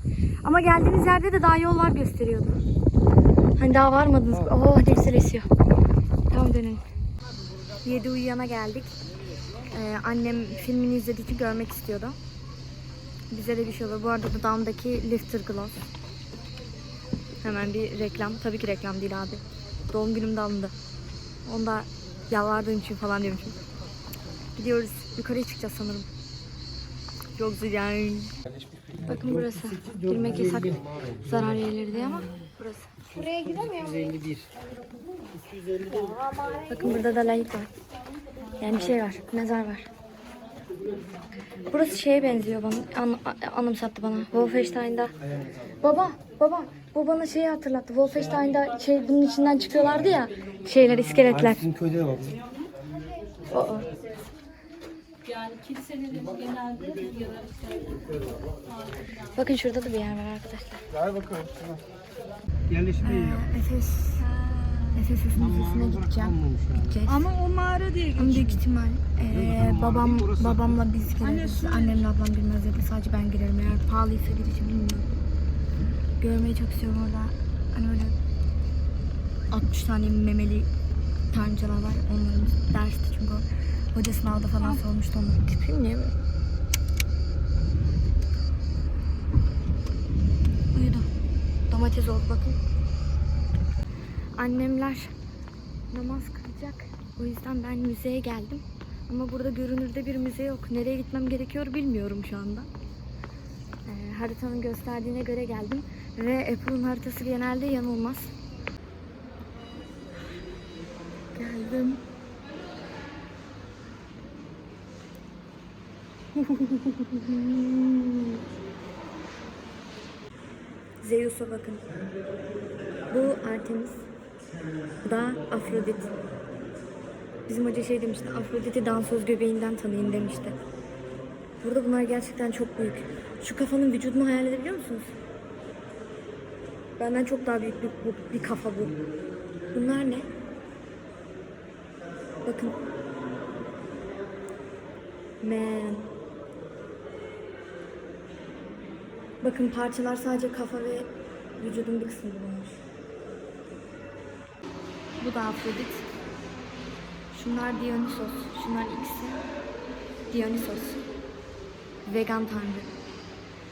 Ama geldiğimiz yerde de daha yol var gösteriyordu. Hani daha varmadınız. Oh güzel esiyor. Tamam dönün. Yedi uyuyana geldik. Ee, annem filmini izlediği görmek istiyordu. Bize de bir şey olur. Bu arada dudağımdaki Lifter Gloss. Hemen bir reklam. Tabii ki reklam değil abi. Doğum günümde alındı. Onda yalvardığım için falan diyormuşum. Gidiyoruz. Yukarıya çıkacağız sanırım. Çok sıcak. Bakın burası. Girmek yasak. Zarar yerleri diye ama burası. 151. Bakın burada da layık var. Yani bir şey var. Mezar var. Burası şeye benziyor bana. An, anımsattı bana. Wolfenstein'da. Baba, baba. Bu bana şeyi hatırlattı. Wolfenstein'da şey bunun içinden çıkıyorlardı ya. Şeyler, iskeletler. Bizim köyde de var. O, o. Bakın şurada da bir yer var arkadaşlar. Gel bakalım. Yerleşim iyi ya. Efes. Efes Müzesi'ne gideceğim. Gideceğiz. Ama o mağara değil. Ama büyük ihtimal eee, babam babamla biz gireriz. Annemle ablam girmez ya da sadece ben girerim. Eğer pahalıysa gireceğim bilmiyorum. Görmeyi çok istiyorum orada. Hani öyle 60 tane memeli tanrıçalar var. Onların dersti çünkü o. Hoca sınavda falan sormuştu onları. Küpüm niye böyle? Uyudu. Domates oldu bakın. Annemler namaz kılacak. O yüzden ben müzeye geldim. Ama burada görünürde bir müze yok. Nereye gitmem gerekiyor bilmiyorum şu anda. Ee, haritanın gösterdiğine göre geldim. Ve Apple'ın haritası genelde yanılmaz. Geldim. Zeus'a bakın. Bu Artemis. Da Afrodit. Bizim hoca şey demişti, Afrodit'i dansöz göbeğinden tanıyın demişti. Burada bunlar gerçekten çok büyük. Şu kafanın vücudunu hayal edebiliyor musunuz? Benden çok daha büyük bir, bu- bir kafa bu. Bunlar ne? Bakın. Man. Bakın parçalar sadece kafa ve vücudun bir kısmında bulunmuş. Bu da Afrodit. Şunlar Dionysos. Şunlar ikisi Dionysos. Vegan tanrı.